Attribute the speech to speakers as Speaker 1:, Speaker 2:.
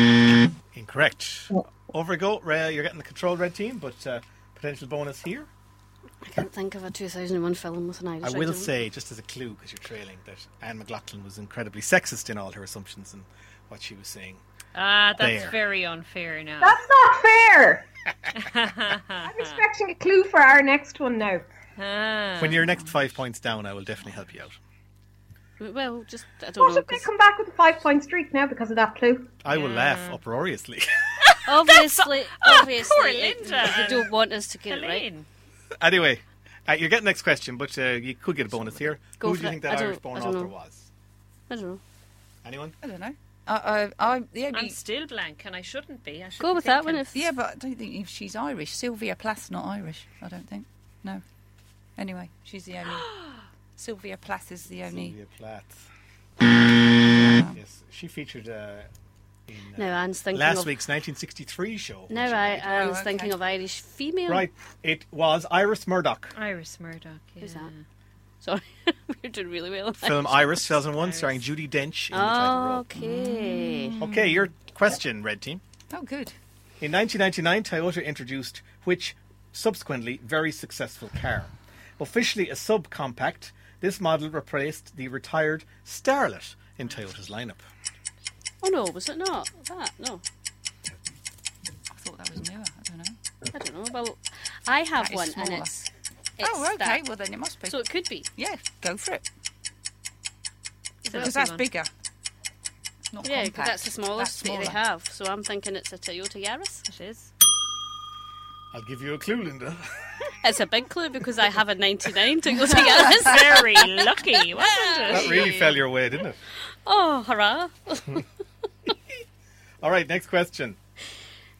Speaker 1: Incorrect. Over we go. Rhea, you're getting the control red team, but uh, potential bonus here.
Speaker 2: I can't think of a 2001 film with an
Speaker 1: I
Speaker 2: Irish.
Speaker 1: will
Speaker 2: actor.
Speaker 1: say, just as a clue, because you're trailing, that Anne McLaughlin was incredibly sexist in all her assumptions and what she was saying.
Speaker 3: Ah, that's
Speaker 1: There.
Speaker 3: very unfair now.
Speaker 4: That's not fair. I'm expecting a clue for our next one now.
Speaker 3: Ah.
Speaker 1: When you're next five points down, I will definitely help you out.
Speaker 2: Well, just I don't
Speaker 4: What
Speaker 2: know.
Speaker 4: if they come back with a five point streak now because of that clue?
Speaker 1: I will laugh uproariously.
Speaker 2: 'cause Obviously, obviously,
Speaker 3: poor
Speaker 2: it-
Speaker 3: Linda.
Speaker 2: they don't want us to get it right.
Speaker 3: Elaine.
Speaker 1: anyway, uh, you're getting next question, but uh, you could get a bonus here.
Speaker 2: Go
Speaker 1: Who
Speaker 2: for
Speaker 1: do you
Speaker 2: it.
Speaker 1: think
Speaker 2: I
Speaker 1: that
Speaker 2: don't-
Speaker 1: Irish born
Speaker 2: I don't
Speaker 1: author
Speaker 2: know.
Speaker 1: was?
Speaker 2: I don't know.
Speaker 1: Anyone?
Speaker 5: I don't know. I, I, I, the
Speaker 3: I'm
Speaker 5: only,
Speaker 3: still blank, and I shouldn't be. I should
Speaker 2: Go
Speaker 3: be
Speaker 2: with that one
Speaker 3: thinking.
Speaker 2: if
Speaker 5: yeah, but I don't think if she's Irish. Sylvia Plath's not Irish, I don't think. No. Anyway, she's the only. Sylvia Plath is the only.
Speaker 1: Sylvia Plath. yes, she featured uh, in uh,
Speaker 2: No, Anne's thinking
Speaker 1: last
Speaker 2: of.
Speaker 1: week's 1963 show.
Speaker 2: No,
Speaker 1: which-
Speaker 2: I, Anne's
Speaker 5: Oh, okay.
Speaker 2: thinking of Irish female.
Speaker 1: Right, it was Iris Murdoch.
Speaker 3: Iris Murdoch. Yeah.
Speaker 2: Who's that? Sorry, we're doing really well. on that.
Speaker 1: Film Iris 2001, starring Judy Dench in the title role.
Speaker 2: okay.
Speaker 1: Okay, your question, Red Team.
Speaker 5: Oh, good.
Speaker 1: In 1999, Toyota introduced which subsequently very successful car? Officially a subcompact, this model replaced the retired Starlet in Toyota's lineup.
Speaker 2: Oh no, was it not that? No,
Speaker 5: I thought that was newer. I don't know.
Speaker 2: I don't know. Well, I have
Speaker 5: That is
Speaker 2: one, and
Speaker 5: smaller.
Speaker 2: it's, it's
Speaker 5: oh, okay.
Speaker 2: that.
Speaker 5: Well, then it must be.
Speaker 2: So it could be.
Speaker 5: yeah, go for it.
Speaker 3: It's a
Speaker 5: Because
Speaker 3: lovely
Speaker 5: that's
Speaker 3: one.
Speaker 5: bigger. It's not
Speaker 2: Yeah, 'cause
Speaker 5: compact.
Speaker 2: that's the smallest
Speaker 5: That's
Speaker 2: that they
Speaker 5: smaller.
Speaker 2: have. So I'm thinking it's a Toyota Yaris.
Speaker 3: It is.
Speaker 1: I'll give you a clue, Linda.
Speaker 2: It's a big clue because I have a 99 Toyota Yaris.
Speaker 3: Very lucky, wasn't
Speaker 1: That
Speaker 3: it?
Speaker 1: really fell your way, didn't it?
Speaker 2: oh, hurrah!
Speaker 1: All right, next question.